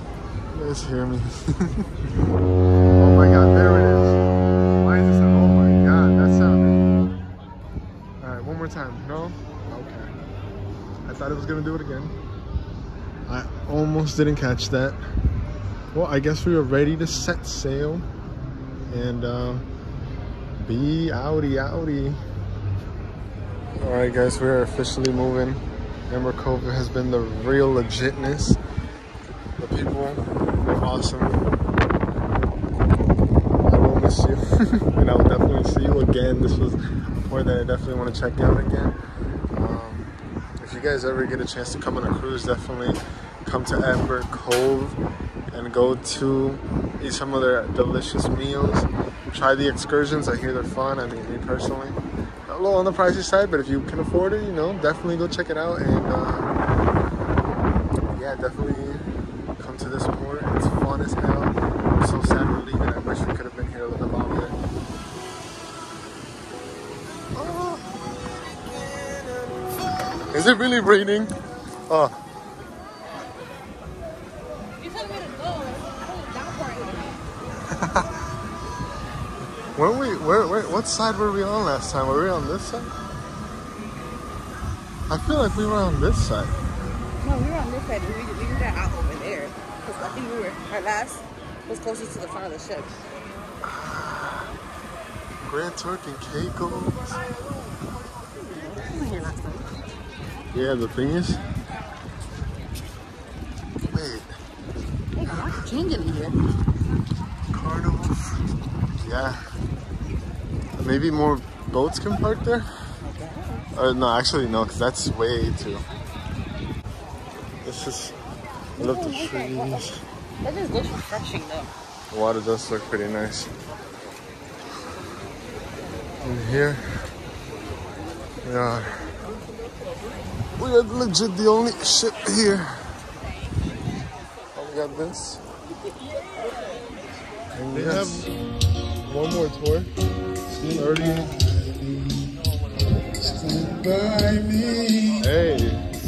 Guys hear me? oh my god, there it is. Why is this? Oh my god, that sounded. Alright, one more time. No? Okay. I thought it was gonna do it again. I almost didn't catch that. Well, I guess we were ready to set sail and uh, be outy outy. Alright, guys, we are officially moving. Amber Cove has been the real legitness. The people were awesome. I will miss you, and I will definitely see you again. This was a point that I definitely want to check out again. Um, if you guys ever get a chance to come on a cruise, definitely come to Amber Cove and go to eat some of their delicious meals. Try the excursions. I hear they're fun. I mean, me personally, a little on the pricey side, but if you can afford it, you know, definitely go check it out. And uh, yeah, definitely come to this port. It's fun as hell. I'm so sad we're leaving. I wish we could have been here a little longer. Oh. Is it really raining? Oh. You told me to go. We? Where, where? What side were we on last time? Were we on this side? I feel like we were on this side. No, we were on this side. We, we just got out over there. Because I think we were, our last was closer to the front of the ship. Grand Turk and Caicos. We were here last time. Yeah, the thing is. Wait, Hey, I'm changing in here. Carnival. Yeah. Maybe more boats can park there? Uh, no, actually, no, because that's way too. This is. I love the trees. That just looks refreshing though. The water does look pretty nice. And here we are. We are legit the only ship here. Oh, we got this. And we have one more tour. Already. by me. Hey.